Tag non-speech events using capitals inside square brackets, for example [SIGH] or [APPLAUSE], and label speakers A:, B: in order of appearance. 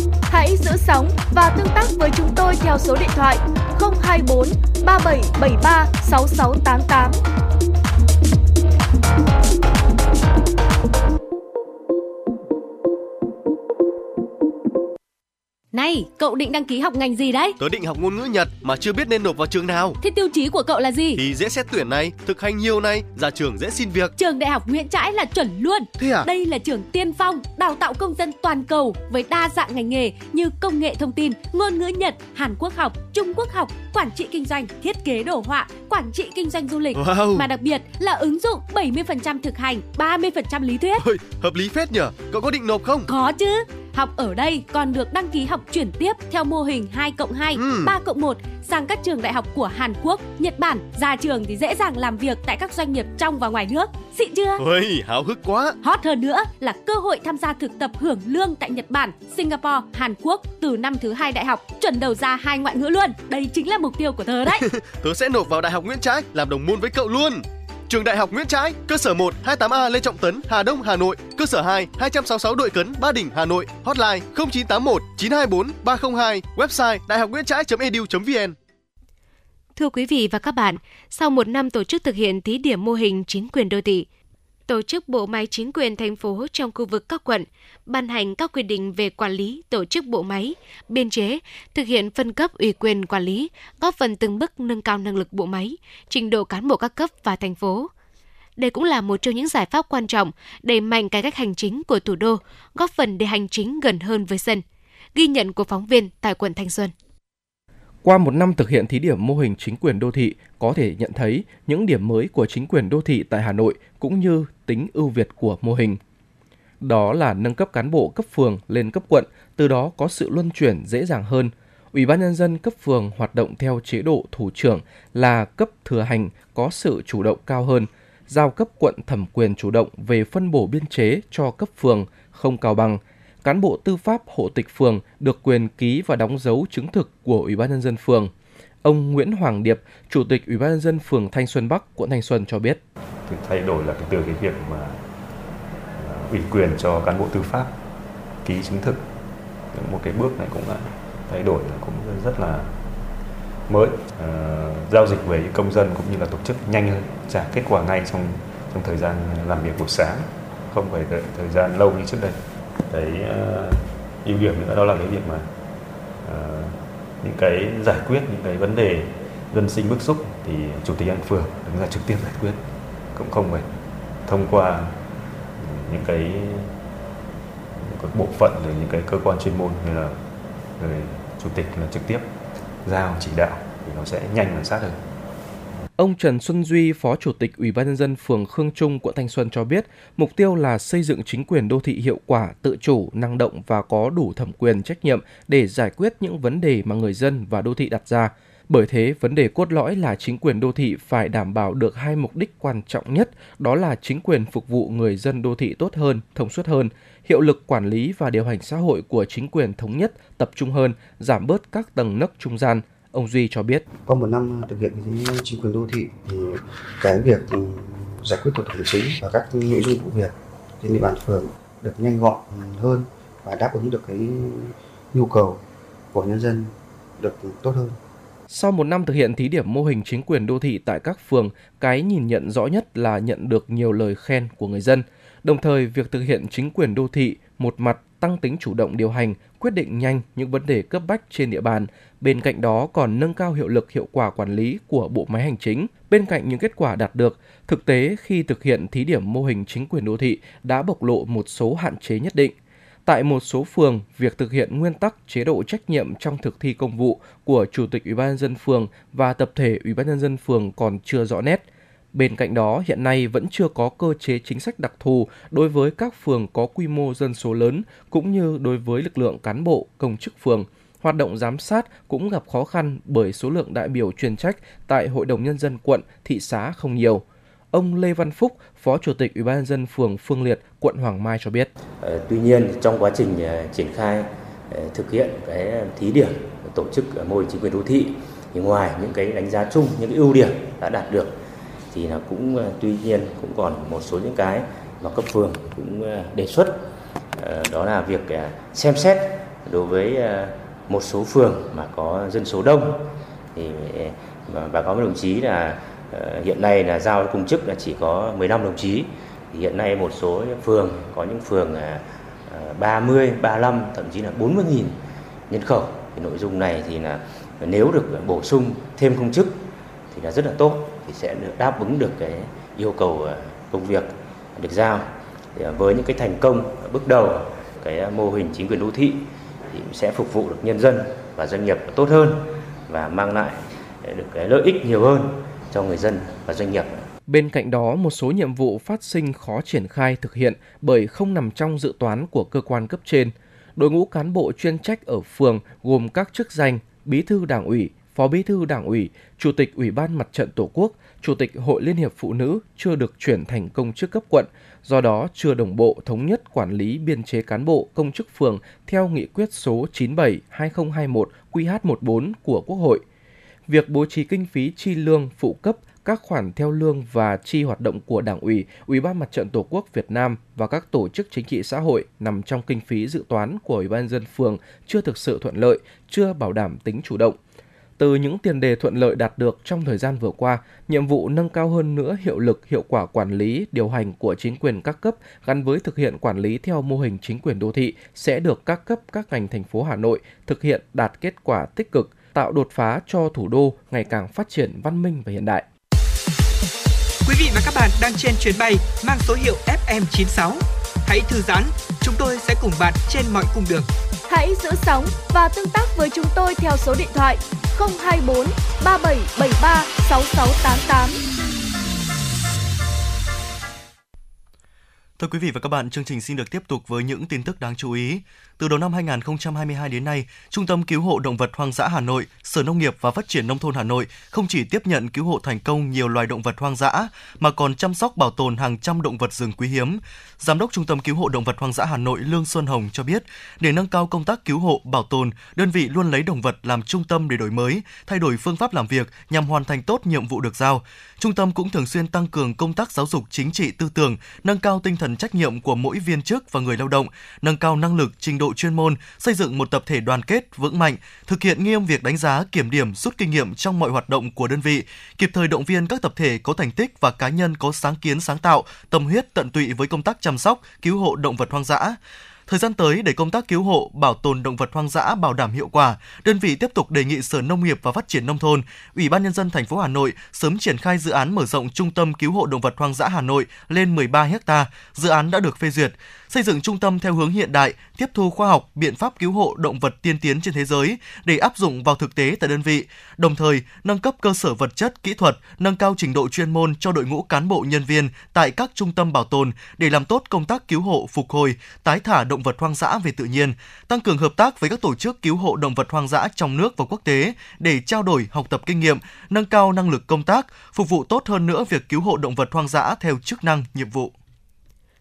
A: Hãy giữ sóng và tương tác với chúng tôi theo số điện thoại 024 3773 6688.
B: Này, cậu định đăng ký học ngành gì đấy?
C: Tớ định học ngôn ngữ Nhật mà chưa biết nên nộp vào trường nào.
B: Thế tiêu chí của cậu là gì?
C: Thì dễ xét tuyển này, thực hành nhiều này, ra trường dễ xin việc.
B: Trường Đại học Nguyễn Trãi là chuẩn luôn.
C: Thế à?
B: Đây là trường tiên phong, đào tạo công dân toàn cầu với đa dạng ngành nghề như công nghệ thông tin, ngôn ngữ Nhật, Hàn Quốc học, Trung Quốc học, quản trị kinh doanh, thiết kế đồ họa, quản trị kinh doanh du lịch.
C: Wow.
B: Mà đặc biệt là ứng dụng 70% thực hành, 30% lý thuyết.
C: Ôi, hợp lý phết nhở. Cậu có định nộp không?
B: Có chứ. Học ở đây còn được đăng ký học chuyển tiếp theo mô hình 2 cộng 2,
C: Ừ.
B: 3 cộng 1 sang các trường đại học của Hàn Quốc, Nhật Bản. Ra trường thì dễ dàng làm việc tại các doanh nghiệp trong và ngoài nước. Xịn chưa?
C: Ôi, háo hức quá.
B: Hot hơn nữa là cơ hội tham gia thực tập hưởng lương tại Nhật Bản, Singapore, Hàn Quốc từ năm thứ hai đại học, chuẩn đầu ra hai ngoại ngữ luôn. Đây chính là mục tiêu của tớ đấy. [LAUGHS]
C: Tớ sẽ nộp vào Đại học Nguyễn Trãi làm đồng môn với cậu luôn. Trường Đại học Nguyễn Trãi, cơ sở 1 28A Lê Trọng Tấn, Hà Đông, Hà Nội, cơ sở 2 266 Đội Cấn, Ba Đình, Hà Nội, hotline 0981 924 302, website đạihocnguyentrai.edu.vn.
D: Thưa quý vị và các bạn, sau một năm tổ chức thực hiện thí điểm mô hình chính quyền đô thị, tổ chức bộ máy chính quyền thành phố trong khu vực các quận, ban hành các quy định về quản lý tổ chức bộ máy, biên chế, thực hiện phân cấp ủy quyền quản lý, góp phần từng bước nâng cao năng lực bộ máy, trình độ cán bộ các cấp và thành phố. Đây cũng là một trong những giải pháp quan trọng đẩy mạnh cải cách hành chính của thủ đô, góp phần để hành chính gần hơn với dân. Ghi nhận của phóng viên tại quận Thanh Xuân.
E: Qua một năm thực hiện thí điểm mô hình chính quyền đô thị, có thể nhận thấy những điểm mới của chính quyền đô thị tại Hà Nội cũng như tính ưu việt của mô hình. Đó là nâng cấp cán bộ cấp phường lên cấp quận, từ đó có sự luân chuyển dễ dàng hơn. Ủy ban nhân dân cấp phường hoạt động theo chế độ thủ trưởng là cấp thừa hành có sự chủ động cao hơn, giao cấp quận thẩm quyền chủ động về phân bổ biên chế cho cấp phường không cao bằng. Cán bộ tư pháp hộ tịch phường được quyền ký và đóng dấu chứng thực của Ủy ban nhân dân phường. Ông Nguyễn Hoàng Điệp, Chủ tịch Ủy ban nhân dân phường Thanh Xuân Bắc, quận Thanh Xuân cho biết.
F: Thì thay đổi là từ cái việc mà à, ủy quyền cho cán bộ tư pháp ký chứng thực một cái bước này cũng là thay đổi là cũng rất là mới à, giao dịch với công dân cũng như là tổ chức nhanh hơn trả kết quả ngay trong trong thời gian làm việc buổi sáng không phải đợi thời gian lâu như trước đây cái uh, ưu điểm nữa đó là cái việc mà uh, những cái giải quyết những cái vấn đề dân sinh bức xúc thì chủ tịch an phường đứng ra trực tiếp giải quyết cũng không phải thông qua ừ, những cái, những cái bộ phận rồi những cái cơ quan chuyên môn như là người chủ tịch là trực tiếp giao chỉ đạo thì nó sẽ nhanh và sát hơn.
E: Ông Trần Xuân Duy, Phó Chủ tịch Ủy ban nhân dân phường Khương Trung, quận Thanh Xuân cho biết, mục tiêu là xây dựng chính quyền đô thị hiệu quả, tự chủ, năng động và có đủ thẩm quyền trách nhiệm để giải quyết những vấn đề mà người dân và đô thị đặt ra. Bởi thế, vấn đề cốt lõi là chính quyền đô thị phải đảm bảo được hai mục đích quan trọng nhất, đó là chính quyền phục vụ người dân đô thị tốt hơn, thông suốt hơn, hiệu lực quản lý và điều hành xã hội của chính quyền thống nhất, tập trung hơn, giảm bớt các tầng nấc trung gian. Ông Duy cho biết.
G: Qua một năm thực hiện cái chính quyền đô thị thì cái việc giải quyết thủ tục hành chính và các nội dung vụ việc trên địa bàn phường được nhanh gọn hơn và đáp ứng được cái nhu cầu của nhân dân được tốt hơn.
E: Sau một năm thực hiện thí điểm mô hình chính quyền đô thị tại các phường, cái nhìn nhận rõ nhất là nhận được nhiều lời khen của người dân. Đồng thời, việc thực hiện chính quyền đô thị một mặt tăng tính chủ động điều hành, quyết định nhanh những vấn đề cấp bách trên địa bàn. Bên cạnh đó còn nâng cao hiệu lực hiệu quả quản lý của bộ máy hành chính. Bên cạnh những kết quả đạt được, thực tế khi thực hiện thí điểm mô hình chính quyền đô thị đã bộc lộ một số hạn chế nhất định. Tại một số phường, việc thực hiện nguyên tắc chế độ trách nhiệm trong thực thi công vụ của Chủ tịch Ủy ban nhân dân phường và tập thể Ủy ban nhân dân phường còn chưa rõ nét. Bên cạnh đó, hiện nay vẫn chưa có cơ chế chính sách đặc thù đối với các phường có quy mô dân số lớn cũng như đối với lực lượng cán bộ, công chức phường. Hoạt động giám sát cũng gặp khó khăn bởi số lượng đại biểu chuyên trách tại Hội đồng nhân dân quận, thị xã không nhiều. Ông Lê Văn Phúc, Phó Chủ tịch Ủy ban nhân dân phường Phương Liệt, quận Hoàng Mai cho biết.
H: Ờ, tuy nhiên trong quá trình ờ, triển khai ờ, thực hiện cái thí điểm tổ chức mô hình chính quyền đô thị thì ngoài những cái đánh giá chung, những cái ưu điểm đã đạt được thì là cũng ờ, tuy nhiên cũng còn một số những cái mà cấp phường cũng ờ, đề xuất. Ờ, đó là việc xem xét đối với một số phường mà có dân số đông. Thì và có một đồng chí là hiện nay là giao công chức là chỉ có 15 đồng chí. Thì hiện nay một số phường có những phường 30, 35 thậm chí là 40 nghìn nhân khẩu. Thì nội dung này thì là nếu được bổ sung thêm công chức thì là rất là tốt thì sẽ được đáp ứng được cái yêu cầu ờ, công việc được giao ờ, với những cái thành công bước đầu cái ờ, mô hình chính quyền đô thị thì sẽ phục vụ được nhân dân và doanh nghiệp tốt hơn và mang lại được cái lợi ích nhiều hơn cho người dân và doanh nghiệp.
E: Bên cạnh đó, một số nhiệm vụ phát sinh khó triển khai thực hiện bởi không nằm trong dự toán của cơ quan cấp trên. Đội ngũ cán bộ chuyên trách ở phường gồm các chức danh Bí thư Đảng ủy, Phó Bí thư Đảng ủy, Chủ tịch Ủy ban Mặt trận Tổ quốc, Chủ tịch Hội Liên hiệp Phụ nữ chưa được chuyển thành công chức cấp quận, do đó chưa đồng bộ thống nhất quản lý biên chế cán bộ công chức phường theo nghị quyết số 97/2021 QH14 của Quốc hội – việc bố trí kinh phí chi lương phụ cấp các khoản theo lương và chi hoạt động của Đảng ủy, Ủy ban Mặt trận Tổ quốc Việt Nam và các tổ chức chính trị xã hội nằm trong kinh phí dự toán của Ủy ban dân phường chưa thực sự thuận lợi, chưa bảo đảm tính chủ động. Từ những tiền đề thuận lợi đạt được trong thời gian vừa qua, nhiệm vụ nâng cao hơn nữa hiệu lực, hiệu quả quản lý, điều hành của chính quyền các cấp gắn với thực hiện quản lý theo mô hình chính quyền đô thị sẽ được các cấp các ngành thành phố Hà Nội thực hiện đạt kết quả tích cực, tạo đột phá cho thủ đô ngày càng phát triển văn minh và hiện đại.
I: Quý vị và các bạn đang trên chuyến bay mang số hiệu FM96. Hãy thư giãn, chúng tôi sẽ cùng bạn trên mọi cung đường.
A: Hãy giữ sóng và tương tác với chúng tôi theo số điện thoại 024 3773 6688.
J: Thưa quý vị và các bạn, chương trình xin được tiếp tục với những tin tức đáng chú ý. Từ đầu năm 2022 đến nay, Trung tâm Cứu hộ Động vật Hoang dã Hà Nội, Sở Nông nghiệp và Phát triển Nông thôn Hà Nội không chỉ tiếp nhận cứu hộ thành công nhiều loài động vật hoang dã, mà còn chăm sóc bảo tồn hàng trăm động vật rừng quý hiếm. Giám đốc Trung tâm Cứu hộ Động vật Hoang dã Hà Nội Lương Xuân Hồng cho biết, để nâng cao công tác cứu hộ, bảo tồn, đơn vị luôn lấy động vật làm trung tâm để đổi mới, thay đổi phương pháp làm việc nhằm hoàn thành tốt nhiệm vụ được giao. Trung tâm cũng thường xuyên tăng cường công tác giáo dục chính trị tư tưởng, nâng cao tinh thần trách nhiệm của mỗi viên chức và người lao động, nâng cao năng lực, trình độ chuyên môn, xây dựng một tập thể đoàn kết vững mạnh, thực hiện nghiêm việc đánh giá, kiểm điểm, rút kinh nghiệm trong mọi hoạt động của đơn vị, kịp thời động viên các tập thể có thành tích và cá nhân có sáng kiến sáng tạo, tâm huyết tận tụy với công tác chăm sóc, cứu hộ động vật hoang dã. Thời gian tới để công tác cứu hộ, bảo tồn động vật hoang dã bảo đảm hiệu quả, đơn vị tiếp tục đề nghị Sở Nông nghiệp và Phát triển nông thôn, Ủy ban nhân dân thành phố Hà Nội sớm triển khai dự án mở rộng Trung tâm cứu hộ động vật hoang dã Hà Nội lên 13 ha. Dự án đã được phê duyệt xây dựng trung tâm theo hướng hiện đại, tiếp thu khoa học, biện pháp cứu hộ động vật tiên tiến trên thế giới để áp dụng vào thực tế tại đơn vị, đồng thời nâng cấp cơ sở vật chất, kỹ thuật, nâng cao trình độ chuyên môn cho đội ngũ cán bộ nhân viên tại các trung tâm bảo tồn để làm tốt công tác cứu hộ, phục hồi, tái thả động động vật hoang dã về tự nhiên, tăng cường hợp tác với các tổ chức cứu hộ động vật hoang dã trong nước và quốc tế để trao đổi, học tập kinh nghiệm, nâng cao năng lực công tác, phục vụ tốt hơn nữa việc cứu hộ động vật hoang dã theo chức năng, nhiệm vụ.